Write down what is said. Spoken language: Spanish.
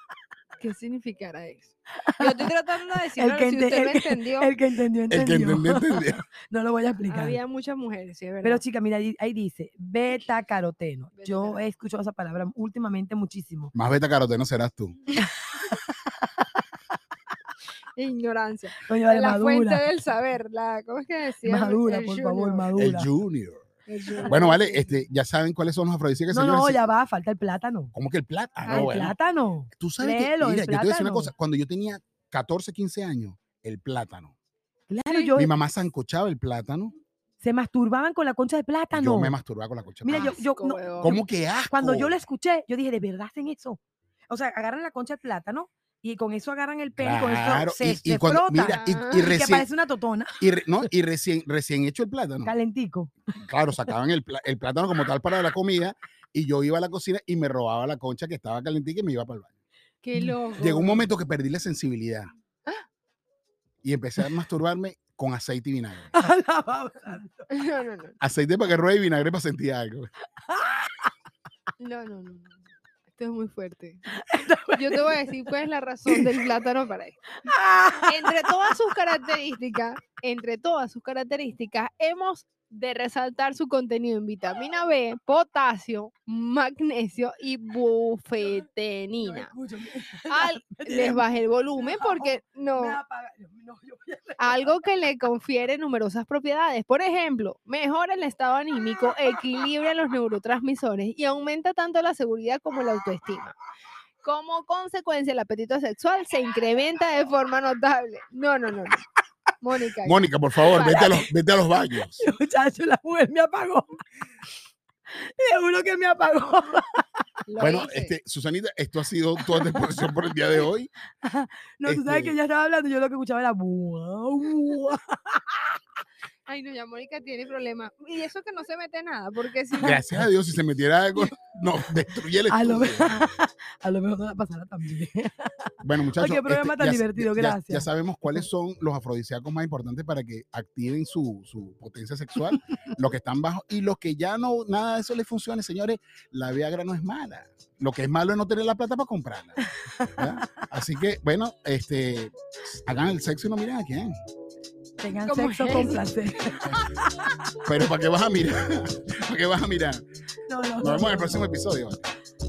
¿Qué significará eso? Yo estoy tratando de decir, que si ente- usted el lo que- entendió. El que entendió, El que entendió. entendió, entendió. no lo voy a explicar. Había muchas mujeres, sí, es verdad. Pero chica, mira, di- ahí dice beta caroteno. Yo Betacaroteno. he escuchado esa palabra últimamente muchísimo. Más beta caroteno serás tú. Ignorancia. Doña Vale, la fuente madura, del saber. La, ¿Cómo es que decía? madura, por favor, El madura. junior. El junior, Bueno, vale, sí, sí. este, ya saben cuáles son los afrodisíacos. No, señores, no, sí. ya va, falta el plátano. ¿Cómo que el plátano? Ah, el bueno. plátano. Tú sabes que, Léelo, el mira, yo te voy a decir una plátano. cosa. Cuando yo tenía 14, 15 años, el plátano. Claro, Sí. yo Mi mamá sancochaba el plátano. se masturbaban con la concha de plátano. Yo me masturbaba con la concha. de Mira, yo- plátano. Asco, no, huevón. ¿Cómo que asco? Cuando yo la escuché, yo dije, ¿de verdad hacen eso? O sea, agarran la concha de plátano y con eso agarran el pelo y con Claro, eso se, y, y se cuando- frota, mira, y- Ah. y, Y que recién, parece una totona, y re- no, y recién, recién hecho el plátano. calentico. Claro, sacaban el, pla- el plátano como tal para la comida y yo iba a la cocina y me robaba la concha que estaba calentita y me iba para el baño. Qué loco. Llegó un momento que perdí la sensibilidad Ah. y empecé a masturbarme con aceite y vinagre. A la babsa. No, no, no. Aceite para que ruede y vinagre para sentir algo. No, no, no. no. Esto es muy fuerte. Yo te voy a decir cuál es la razón del plátano para esto. Entre todas sus características, entre todas sus características, hemos de resaltar su contenido en vitamina B, potasio, magnesio y bufetenina. Al- les bajé el volumen porque no, algo que le confiere numerosas propiedades. Por ejemplo, mejora el estado anímico, equilibra los neurotransmisores y aumenta tanto la seguridad como la autoestima. Como consecuencia, el apetito sexual se incrementa de forma notable. No, no, no. no. Mónica. ya. Mónica, por favor, vete a los, vete a los baños. Muchacho, la mujer me apagó. Le juro que me apagó. Lo Bueno, hice. este, Susanita, esto ha sido toda tu exposición por el día de hoy. No, tú sabes Este- que ella estaba hablando, yo lo que escuchaba era "Bua, bua". Ay, no, ya Mónica tiene problema. Y eso que no se mete nada, porque si no- Gracias a Dios, si se metiera algo, no, destruye el A lo, estudio. mejor, a lo mejor no la pasará también. Bueno, muchachos. qué programa tan ya- divertido, ya- Ya, gracias. sabemos cuáles son los afrodisíacos más importantes para que activen su, su potencia sexual, los que están bajos y los que ya no, nada de eso les funcione, señores. La Viagra no es mala. Lo que es malo es no tener la plata para comprarla. ¿verdad? Así que, bueno, este, hagan el sexo y no miren a quién. Tengan ¿Cómo sexo es con eso? placer. Pero ¿para qué vas a mirar? ¿Para qué vas a mirar? No, no, Nos vemos en el próximo episodio.